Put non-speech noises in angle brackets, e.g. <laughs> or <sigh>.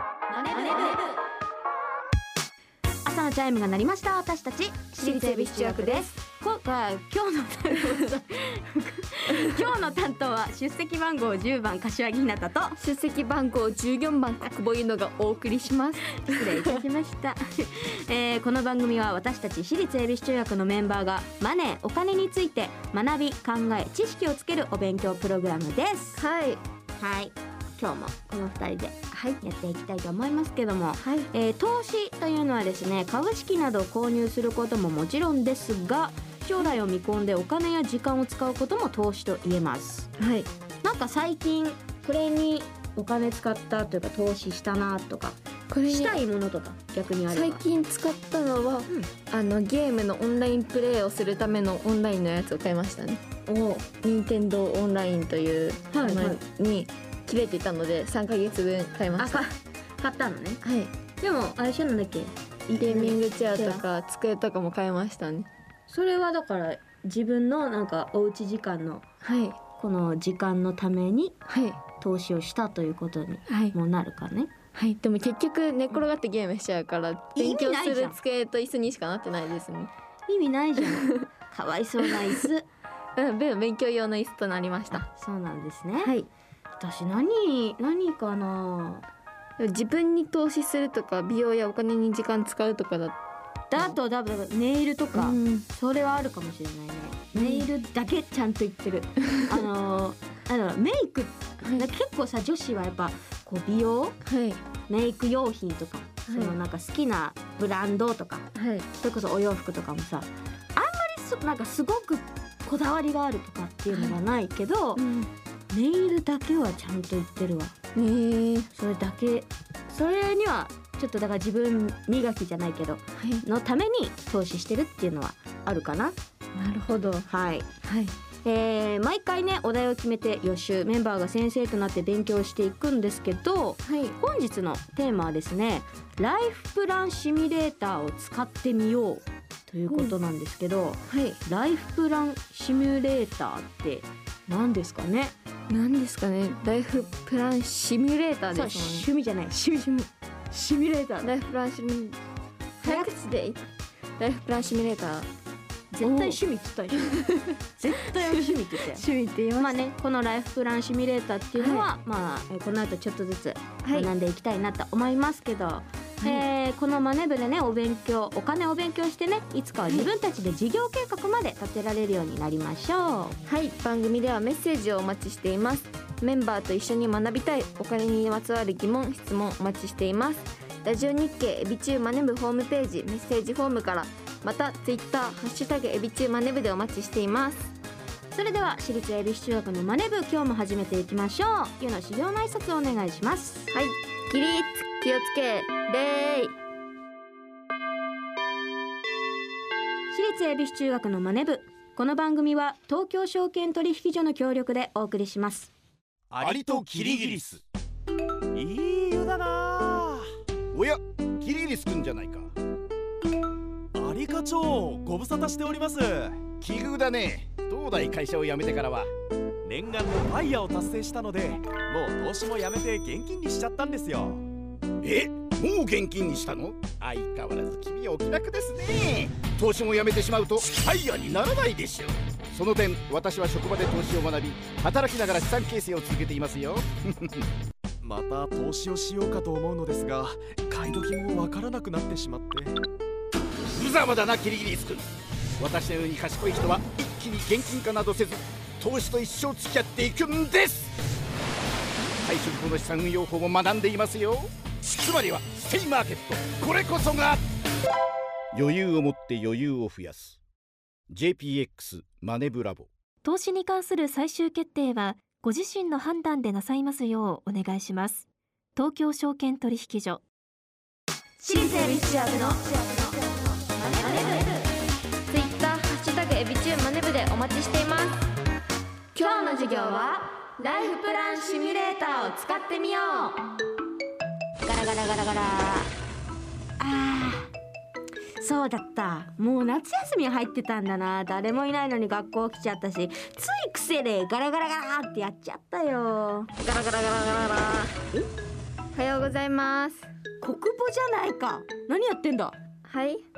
のチャイムが鳴りました私たち新整備七役です今回今日の担当 <laughs> 今日の担当は出席番号10番柏木ひなたと出席番号14番国母ゆのがお送りします失礼いたしました、 <laughs> えーこの番組は私たち私立恵比寿中学のメンバーがマネーお金について学び考え知識をつけるお勉強プログラムですはいはい今日もこの2人ではいやっていきたいと思いますけどもはいえー投資というのはですね株式などを購入することももちろんですが将来を見込んでお金や時間を使うことも投資と言えますはいなんか最近これにお金使ったというか投資したなとかこれにしたいものとか逆にあれ最ば近使ったのは、あのゲームのオンラインプレイをするためのオンラインのやつを買いましたねお任天堂オンラインというもはいはのに切れていたので3ヶ月分買いまあしたかは買ったのねいでもあれ一緒なんだっけゲーミングチェアとか机とかも買いましたねそれはだから自分のなんかおうち時間のはいこの時間のためにはい投資をしたということにはいもなるかねはい、でも結局寝転がってゲームしちゃうから意味勉強ないじゃんする机と椅子にしかなってないですね。意味ないじ <laughs> ゃんかわいそうな椅子うん、でも勉強用の椅子となりました。そうなんですね、はい。私何何かなでも自分に投資するとか美容やお金に時間使うとかだだと多分ネイルととか、か、それはあるかもしれないねうんネイルだけちゃんと言っ <laughs> てるあのーなんだろうメイクなんか結構さ女子はやっぱこう美容はいメイク用品とか、そのなんか好きなブランドとかはいそれこそお洋服とかもさあんまりそなんかすごくこだわりがあるとかっていうのがないけど、うん。ねネイルだけはちゃんと言ってるわえそれだけそれにはちょっとだから自分磨きじゃないけどは。のために投資してるっていうのはあるかないなるほど。ははい、いえー毎回ねお題を決めて予習メンバーが先生となって勉強していくんですけどはい。本日のテーマはですねライフプランシミュレーターを使ってみようということなんですけど、はい。ライフプランシミュレーターって何ですかねなんですかね、ライフプランシミュレーターそうですもんね。趣味じゃない趣味シミュレーターライフプランシミュレーター。早早口口で。ライフプランシミュレーター。絶対趣味って言ったでし <laughs> ょ絶対趣味って言ったよ趣味って言いまあね、このライフプランシミュレーターっていうのは、はまあえーこの後ちょっとずつはい学んでいきたいなと思いますけど、いえーこのマネ部でねお勉強お金を勉強してねいつかは自分たちで事業計画まで立てられるようになりましょはい番組ではメッセージをお待ちしていますメンバーと一緒に学びたいお金にまつわる疑問質問お待ちしていますラジオ日経エビチューマネブホームページメッセージフォームからまたツイッターハッシュタグエビチューマネブでお待ちしていますうそれでは私立恵比寿中学のマネ部今日も始めていきましょうゆの修行の挨拶をお願いしますはい起立気をつけ礼私立恵比寿中学のマネ部この番組は東京証券取引所の協力でお送りしますアリとキリギリスいい湯だなあおやキリギリスくんじゃないかアリ課長ご無沙汰しております奇遇だね東大会社を辞めてからは念願のファイヤーを達成したのでもう投資もやめて現金にしちゃったんですよえもう現金にしたの相変わらず君はお気楽ですね投資も辞めてしまうとファイヤーにならないでしょうその点私は職場で投資を学び働きながら資産形成を続けていますよまた投資をしようかと思うのですが買い時もわからなくなってしまって無様だなキリギリスくん私のように賢い人は一気に現金化などせず投資と一生付き合っていくんです退職後の資産運用法も学んでいますよつまりはステイマーケットこれこそが余裕を持って余裕を増やす JPX マネブラボ投資に関する最終決定はご自身の判断でなさいますようお願いします東京証券取引所私立恵比寿中学のツイッターハッシュタグエビチューマネブでお待ちしています今日の授業はライフプランシミュレーターを使ってみようガラガラガラガラあーそうだったもう夏休み入ってたんだな誰もいないのに学校来ちゃったしつい癖でガラガラガラってやっちゃったよガラガラガラガラガラおはようございます国語じゃないか何やってんだはい